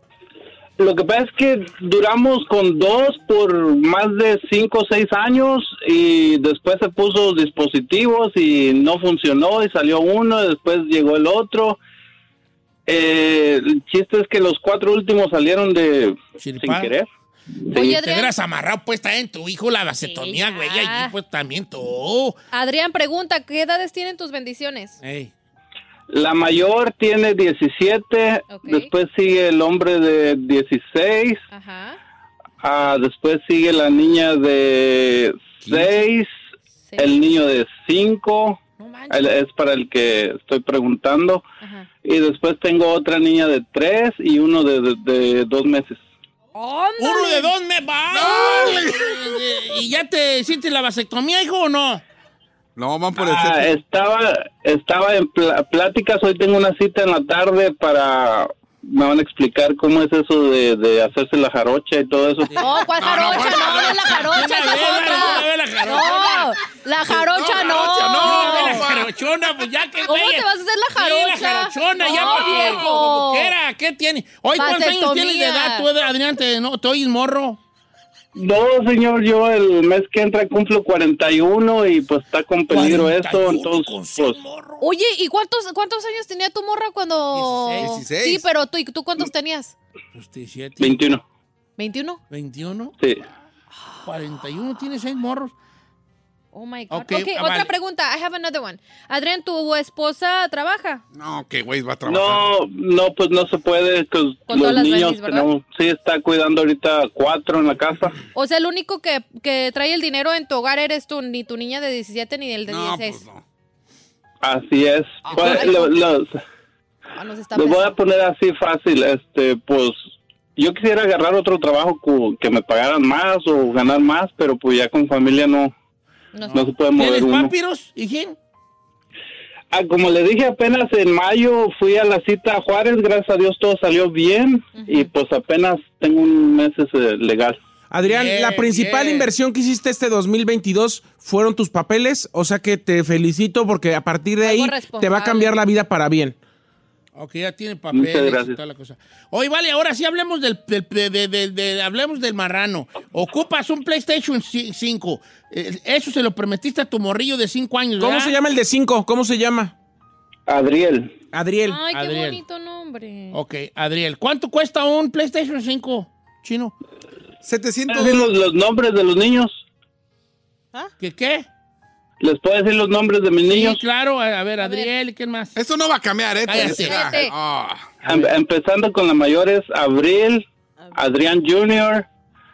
Lo que pasa es que duramos con dos por más de 5 o 6 años y después se puso dispositivos y no funcionó y salió uno y después llegó el otro. Eh, el chiste es que los cuatro últimos salieron de sin querer. Oye, Te Adrián, hubieras amarrado pues también tu hijo la vacetomía, Sí, güey, ya. allí pues también tú. Adrián pregunta, ¿qué edades tienen tus bendiciones? Ey. La mayor tiene 17, Ok. después sigue el hombre de 16, Ajá. ah, después sigue la niña de 6, Sí. el niño de 5. No es para el que estoy preguntando. Ajá. Y después tengo otra niña de tres y uno de, de- de dos meses. Uno de dos me va. ¿Y ya te hiciste la vasectomía, hijo, o no? No, van por el Ah, estaba, estaba en pla- pláticas, hoy tengo una cita en la tarde para... Me van a explicar cómo es eso de, de hacerse la jarocha y todo eso. No, ¿cuál jarocha? No, no es la jarocha, esa es otra. vez la jarocha. No, la jarocha No, no. la jarochona, pues ya que ¿Cómo te vas a hacer la Sí, jarocha? la jarochona, ya No, que- viejo. como quiera, ¿qué tiene? Oye, ¿cuántos años tienes de edad tú, Adrián? ¿Te, no, ¿te oyes morro? No, señor, yo el mes que entra cumplo 41 y pues está con peligro 41 eso, con entonces pues. Oye, ¿y cuántos, cuántos años tenía tu morra cuando...? 16. 16. Sí, pero tú, ¿y tú cuántos tenías? Pues 17, 21. ¿21? 21, Sí. 41, tienes seis morros. Oh my God. Ok, Ok, ah, otra vale. pregunta. I have another one. Adrián, ¿tu esposa trabaja? No, que güey va a trabajar. No, no, pues no se puede, pues Con todas los las niños babies, ¿verdad? tenemos, sí está cuidando ahorita cuatro en la casa. O sea, el único que, que trae el dinero en tu hogar eres tú, ni tu niña de 17 ni el de No, 16. pues no. Así es. Pues, ay, lo- lo- Ah, nos está Lo voy a poner así fácil, este, pues yo quisiera agarrar otro trabajo que me pagaran más o ganar más, pero pues ya con familia no, No- no se puede mover ¿Tienes uno. papiros, hijín? Ah, como le dije apenas en mayo fui a la cita a Juárez, gracias a Dios todo salió bien y pues apenas tengo un mes ese legal. Adrián, Bien, la principal bien. inversión que hiciste este 2022 fueron tus papeles, o sea que te felicito porque a partir de Algo ahí te va a cambiar la vida para bien. Ok, ya tiene papeles Muchas y gracias. toda la cosa. Oye, vale, ahora sí hablemos del, del- de- de- de- de- hablemos del marrano. Ocupas un PlayStation 5. Eh, Eso se lo prometiste a tu morrillo de 5 años, ¿Cómo ¿verdad? se llama el de 5? ¿Cómo se llama? Adriel. Adriel. Ay, qué Adriel. bonito nombre. Ok, Adriel. ¿Cuánto cuesta un PlayStation 5 chino? 700. ¿Puedo decir los, los nombres de los niños? ¿Qué qué? ¿Les puedo decir los nombres de mis Sí, niños? claro. A ver, Adriel, ¿y quién más? Eso no va a cambiar, ¿eh? Cállate. Te- Cállate. Ah. Em- empezando con la mayor es Abril, Adrián Jr.,